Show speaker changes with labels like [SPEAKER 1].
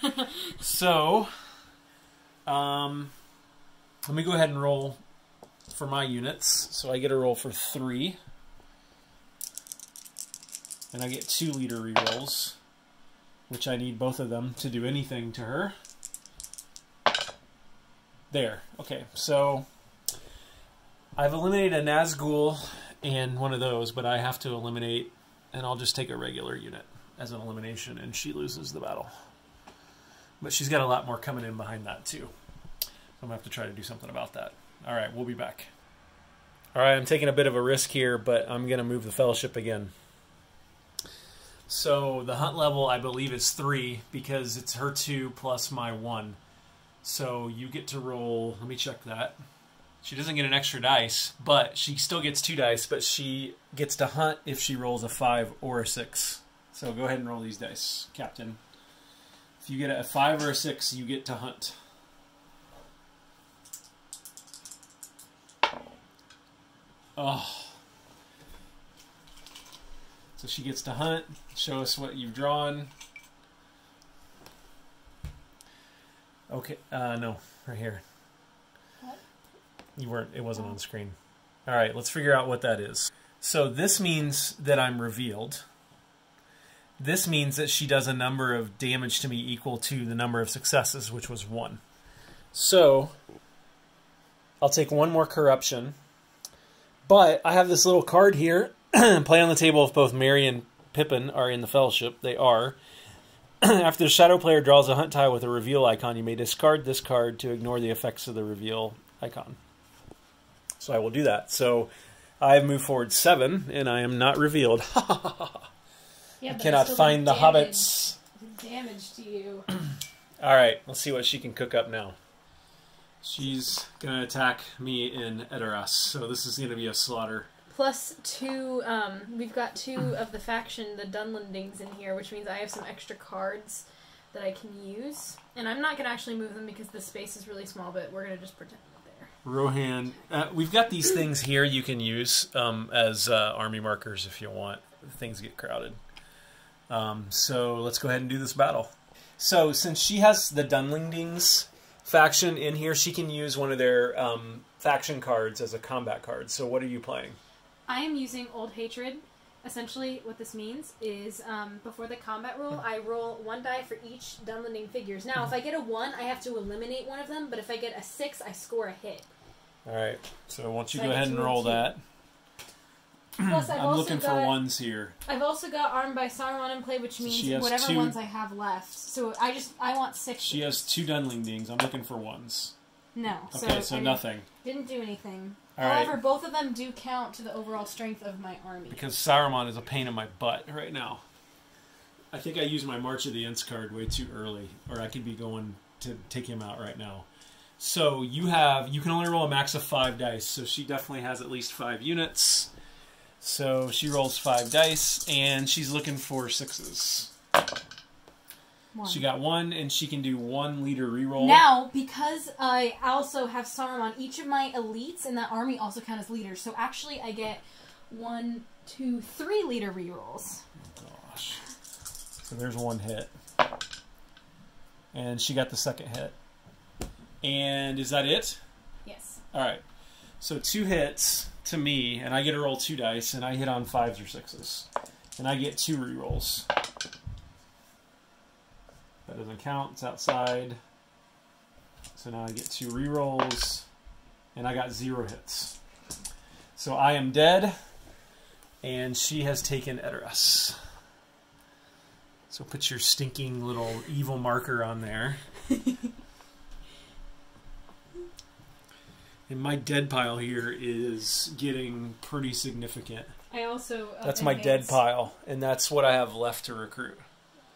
[SPEAKER 1] so, um, let me go ahead and roll for my units. So I get a roll for three. And I get two leader re rolls which I need both of them to do anything to her. There. Okay, so I've eliminated a Nazgul and one of those, but I have to eliminate, and I'll just take a regular unit as an elimination, and she loses the battle. But she's got a lot more coming in behind that, too. I'm to have to try to do something about that. All right, we'll be back. All right, I'm taking a bit of a risk here, but I'm going to move the fellowship again. So the hunt level, I believe, is three because it's her two plus my one. So you get to roll. Let me check that. She doesn't get an extra dice, but she still gets two dice. But she gets to hunt if she rolls a five or a six. So go ahead and roll these dice, Captain. If you get a five or a six, you get to hunt. Oh. So she gets to hunt, show us what you've drawn. Okay, uh, no, right here.
[SPEAKER 2] What?
[SPEAKER 1] You weren't, it wasn't on screen. All right, let's figure out what that is. So this means that I'm revealed. This means that she does a number of damage to me equal to the number of successes, which was one. So I'll take one more corruption. But I have this little card here, play on the table if both Merry and Pippin are in the Fellowship. They are. After the Shadow player draws a hunt tile with a reveal icon, you may discard this card to ignore the effects of the reveal icon. So I will do that. So I have moved forward seven, and I am not revealed.
[SPEAKER 2] Yeah,
[SPEAKER 1] I cannot find the
[SPEAKER 2] damage-
[SPEAKER 1] hobbits.
[SPEAKER 2] Damage to you.
[SPEAKER 1] All right, let's see what she can cook up now. She's gonna attack me in Edoras, so this is gonna be a slaughter.
[SPEAKER 2] Plus two, um, we've got two of the faction, the Dunlendings, in here, which means I have some extra cards that I can use. And I'm not going to actually move them because the space is really small, but we're going to just pretend they're there.
[SPEAKER 1] Rohan, uh, we've got these things here you can use um, as uh, army markers if you want. Things get crowded. Um, so let's go ahead and do this battle. So since she has the Dunlendings faction in here, she can use one of their um, faction cards as a combat card. So what are you playing?
[SPEAKER 2] I am using Old Hatred. Essentially, what this means is um, before the combat roll, I roll one die for each Dunlending figures. Now, if I get a one, I have to eliminate one of them, but if I get a six, I score a hit.
[SPEAKER 1] All right. So don't you
[SPEAKER 2] So
[SPEAKER 1] go
[SPEAKER 2] I
[SPEAKER 1] ahead and roll
[SPEAKER 2] two.
[SPEAKER 1] that?
[SPEAKER 2] Plus, I've
[SPEAKER 1] I'm looking
[SPEAKER 2] got,
[SPEAKER 1] for ones here.
[SPEAKER 2] I've also got Armed by Saruman in play, which means
[SPEAKER 1] has
[SPEAKER 2] whatever
[SPEAKER 1] two-
[SPEAKER 2] ones I have left. So I just I want six.
[SPEAKER 1] She has two Dunlendings. I'm looking for ones.
[SPEAKER 2] no.
[SPEAKER 1] Okay, so,
[SPEAKER 2] I
[SPEAKER 1] nothing.
[SPEAKER 2] Didn't do anything.
[SPEAKER 1] All right.
[SPEAKER 2] However, both of them do count to the overall strength of my army.
[SPEAKER 1] Because Saruman is a pain in my butt right now. I think I used my March of the Ents card way too early, or I could be going to take him out right now. So you have you can only roll a max of five dice, so she definitely has at least five units. So she rolls five dice, and she's looking for sixes.
[SPEAKER 2] One.
[SPEAKER 1] She got one, and she can do one leader reroll.
[SPEAKER 2] Now, because I also have Saruman, each of my elites in that army also count as leaders. So actually, I get one, two, three leader rerolls.
[SPEAKER 1] Gosh. So there's one hit. And she got the second hit. And is that it?
[SPEAKER 2] Yes.
[SPEAKER 1] All right. So two hits to me, and I get to roll two dice, and I hit on fives or sixes. And I get two rerolls. That doesn't count. It's outside. So now I get two rerolls, and I got zero hits. So I am dead, and she has taken Edoras. So put your stinking little evil marker on there. and my dead pile here is getting pretty significant.
[SPEAKER 2] I also. uh,
[SPEAKER 1] That's my dead pile, and that's what I have left to recruit.